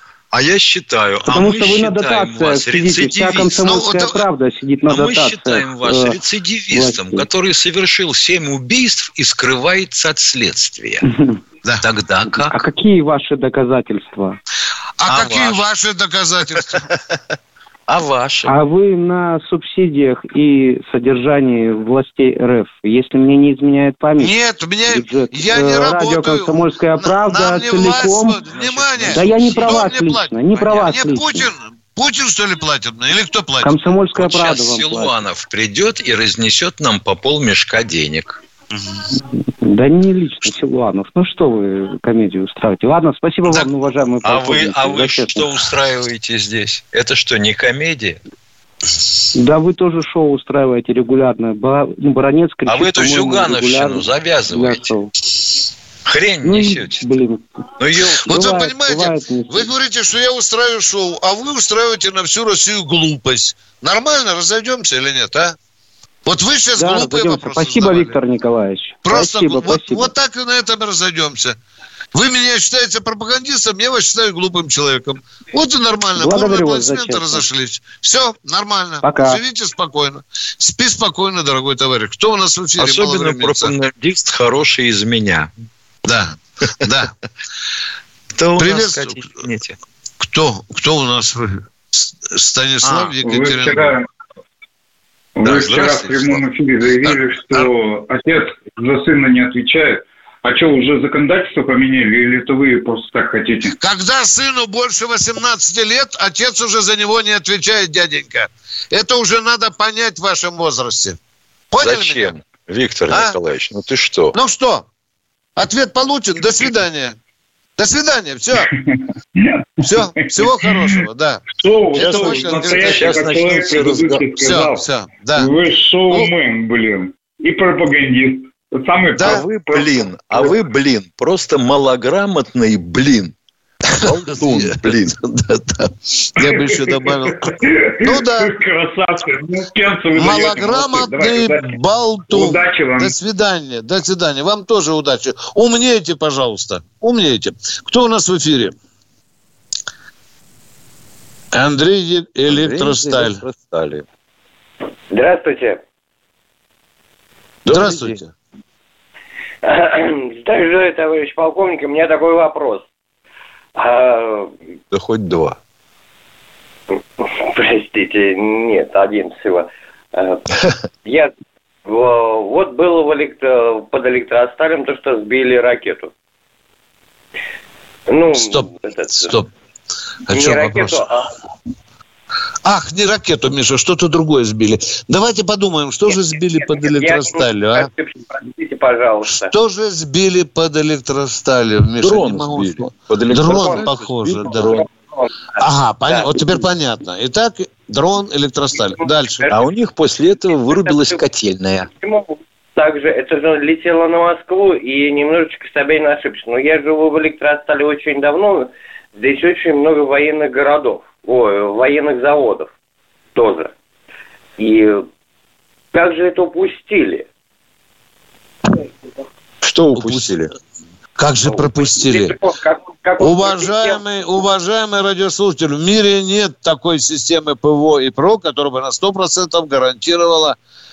а я считаю, а Потому а мы что вы на дотациях сидите, вся комсомольская ну, правда сидит на а дотациях. мы считаем вас э, рецидивистом, власти. который совершил семь убийств и скрывается от следствия. Да. Тогда как? А какие ваши доказательства? А, а какие ваши, ваши доказательства? А ваши? А вы на субсидиях и содержании властей РФ, если мне не изменяет память? Нет, у меня бюджет, я не э, радио работаю. «Комсомольская правда» нам целиком. Вас, внимание, да я не про вас лично, не про вас лично. Путин, Путин, что ли, платит? Или кто платит? Комсомольская вот правда сейчас Силуанов платит. придет и разнесет нам по полмешка денег. Да не лично Силуанов. Ну что вы комедию устраиваете? Ладно, спасибо так, вам, уважаемый А вы, а вы что устраиваете здесь? Это что, не комедия? Да вы тоже шоу устраиваете регулярно. Ну, Баранец кричит, А вы эту Зюгановщину завязываете. Хрень ну, несете. Блин. Ну, ел... Вот бывает, вы понимаете, бывает, вы говорите, что я устраиваю шоу, а вы устраиваете на всю Россию глупость. Нормально разойдемся или нет, а? Вот вы сейчас да, глупые разойдемся. вопросы Спасибо, задавали. Виктор Николаевич. Просто спасибо, вот, спасибо. вот так и на этом разойдемся. Вы меня считаете пропагандистом, я вас считаю глупым человеком. Вот и нормально. Благодарю вас аплодисменты разошлись. Все, нормально. Пока. Живите спокойно. Спи спокойно, дорогой товарищ. Кто у нас в эфире? Особенно пропагандист хороший из меня. Да, да. Кто у нас, Кто? Кто у нас? Станислав а, Екатеринбург. Вы да, вчера в прямом эфире заявили, что а... отец за сына не отвечает. А что, уже законодательство поменяли или это вы просто так хотите? Когда сыну больше 18 лет, отец уже за него не отвечает, дяденька. Это уже надо понять в вашем возрасте. Поняли Зачем, меня? Виктор а? Николаевич? Ну ты что? Ну что? Ответ получен. До свидания. До свидания. Все. Все. Всего хорошего. Да. Шоу. Это очень сейчас начнется разговор. Все, все. Да. Вы шоумен, блин. И пропагандист. самый да, а вы, блин, а вы, блин, просто малограмотный блин. Болтун, блин. Да, да. Я бы еще добавил. Ну да. Красавцы. Малограмотный болтун. Удачи вам. До свидания. До свидания. Вам тоже удачи. Умнейте, пожалуйста. Умнейте. Кто у нас в эфире? Андрей Электросталь. Здравствуйте. Здравствуйте. Здравствуйте, товарищ полковник. У меня такой вопрос. А... Да хоть два. Простите, нет, один всего. А, я вот было в электро... под электросталем то, что сбили ракету. Ну, стоп, этот... стоп. О не чем ракету, вопрос? а Ах, не ракету, Миша, что-то другое сбили. Давайте подумаем, что нет, же сбили нет, под электросталью, а? Простите, пожалуйста. Что же сбили под электросталью, Миша? Дрон не могу сбили. Под дрон, похоже, сбили. Дрон. Ага, да. вот теперь понятно. Итак, дрон, электросталь. Дальше. А у них после этого вырубилась котельная. Также это же летело на Москву, и немножечко стабильно ошибся. Но я живу в электростале очень давно, здесь очень много военных городов ой, военных заводов тоже. И как же это упустили? Что упустили? Как же пропустили? Как, как уважаемый, уважаемый радиослушатель, в мире нет такой системы ПВО и ПРО, которая бы на 100% гарантировала